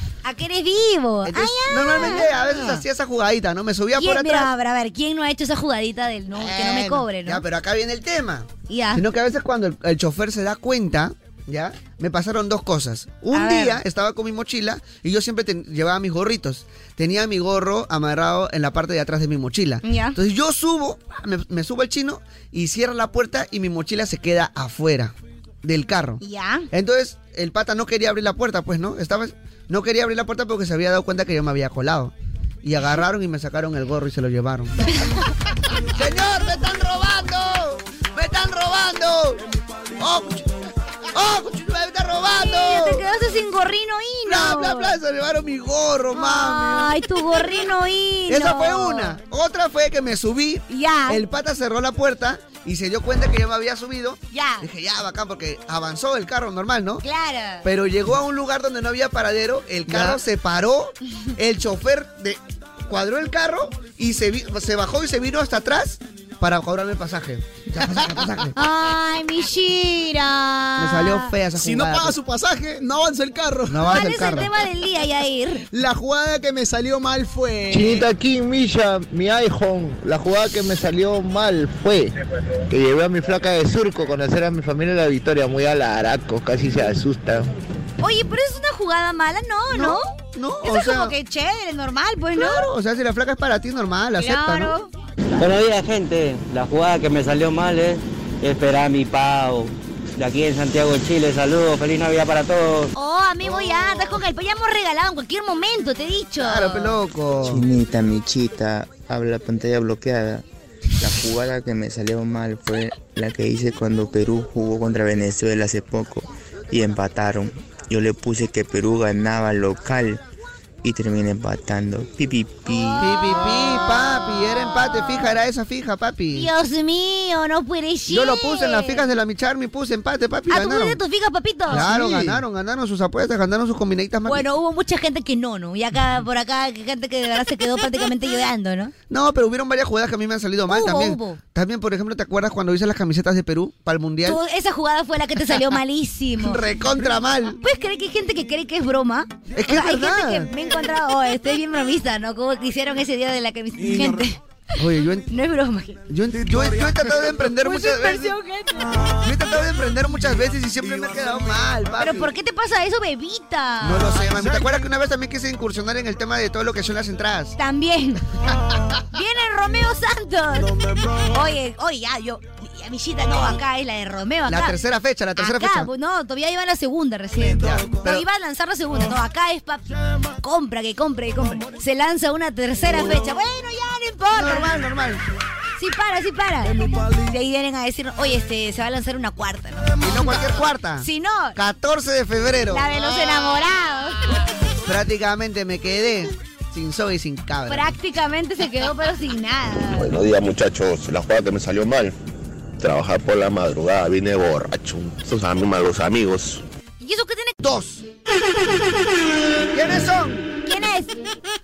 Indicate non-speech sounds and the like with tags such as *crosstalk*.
¿A que eres vivo? ah. Entonces, normalmente a veces hacía esa jugadita, ¿no? Me subía ¿Quién, por atrás. mira, a ver, a ver, ¿quién no ha hecho esa jugadita del no, que no me Bueno, cobre, no? Ya, pero acá viene el tema. Ya. Sino que a veces cuando el, el chofer se da cuenta, ¿ya? Me pasaron dos cosas. Un A ver. día estaba con mi mochila y yo siempre ten- llevaba mis gorritos. Tenía mi gorro amarrado en la parte de atrás de mi mochila. Ya. Entonces yo subo, me, me subo al chino y cierra la puerta y mi mochila se queda afuera del carro. Ya. Entonces, el pata no quería abrir la puerta, pues, ¿no? Estaba, no quería abrir la puerta porque se había dado cuenta que yo me había colado. Y agarraron y me sacaron el gorro y se lo llevaron. *laughs* ¡Señor, me están robando! ¡Me están robando! ¡Oh, cuch- oh cuch- me están robando! Sí, te quedaste sin gorrino hino. Bla, bla, bla, se llevaron mi Ah. gorro, mami. Ay, tu gorrino hino. Esa fue una. Otra fue que me subí. Ya. El pata cerró la puerta y se dio cuenta que yo me había subido. Ya. Dije, ya, bacán, porque avanzó el carro normal, ¿no? Claro. Pero llegó a un lugar donde no había paradero, el carro se paró, el chofer de, cuadró el carro y se, vi- se bajó y se vino hasta atrás para cobrarme el pasaje. Ya, pasaje, pasaje. Ay, mi Shira. Me salió fea esa Si no jugada, paga pues. su pasaje, no avanza el carro. No avanza el carro. tema del día, Yair? La jugada que me salió mal fue... Chinita aquí, Misha, mi iPhone. La jugada que me salió mal fue que llevé a mi flaca de surco a conocer a mi familia en la victoria, muy a la Araco, casi se asusta. Oye, pero es una jugada mala, ¿no? No. No, Eso o es como sea- que chévere, normal, pues, ¿no? Claro, o sea, si la flaca es para ti, normal, acepta, ¿no? Claro. Buenos días, gente. La jugada que me salió mal es esperar a mi pavo. De aquí en Santiago, Chile. Saludos, feliz Navidad para todos. Oh, amigo, ya, estás con el ya hemos regalado en cualquier momento, te he dicho. Claro, loco. Chinita, michita, habla pantalla bloqueada. La jugada que me salió mal fue la que hice cuando Perú jugó contra Venezuela hace poco y empataron. Yo le puse que Perú ganaba local y terminé empatando. Pi, pi, pi. Pi, pi, pi, papi, era empate, fija, era esa fija, papi. Dios mío, no puede ser. Yo lo puse en las fijas de la Micharmi, puse empate, papi, Ah, tú ganaron. pusiste tus fijas, papito. Claro, ganaron, ganaron sus apuestas, ganaron sus combinaditas más. Bueno, hubo mucha gente que no, ¿no? Y acá, por acá, que gente que de verdad *laughs* se quedó prácticamente llorando, ¿no? No, pero hubieron varias jugadas que a mí me han salido mal Hubo, también. hubo. También, por ejemplo, ¿te acuerdas cuando hice las camisetas de Perú para el Mundial? Tú- esa jugada fue la que te salió *laughs* malísimo. Recontra mal. ¿Puedes creer que hay gente que cree que es broma? Es que O sea, es hay verdad. gente que me he encontrado, oh, estoy bien bromista, ¿no? Como que hicieron ese día de la que gente. Oye, yo, en- No es broma. yo, en- yo he- yo he tratado de emprender Mucha muchas veces. inversión, Pues gente. Yo he tratado de emprender muchas veces y siempre me he quedado mal, papi. Pero ¿por qué te pasa eso, bebita? No lo sé, mami. ¿Te acuerdas que una vez también quise incursionar en el tema de todo lo que son las entradas? *laughs* También. Viene Romeo Santos. Oye, oye, ya, yo. Ya, Michita, no, acá es la de Romeo. Acá. La tercera fecha, la tercera acá, fecha. pues, no, todavía iba a la segunda recién. No, iba a lanzar la segunda. No, acá es papi. Compra, que compra, que compra. Se lanza una tercera fecha. Bueno, ya, no importa. Normal, normal. Sí para, sí para. De ahí vienen a decir, oye, este, se va a lanzar una cuarta, ¿no? Y no cualquier cuarta. Si no, 14 de febrero. la de los enamorados. Prácticamente me quedé sin soga y sin cabra. Prácticamente se quedó, pero sin nada. Buenos días muchachos, la jugada que me salió mal. Trabajar por la madrugada, vine borracho. Sus am- malos amigos. ¿Y eso qué tiene? Dos. ¿Quiénes son? ¿Quién es?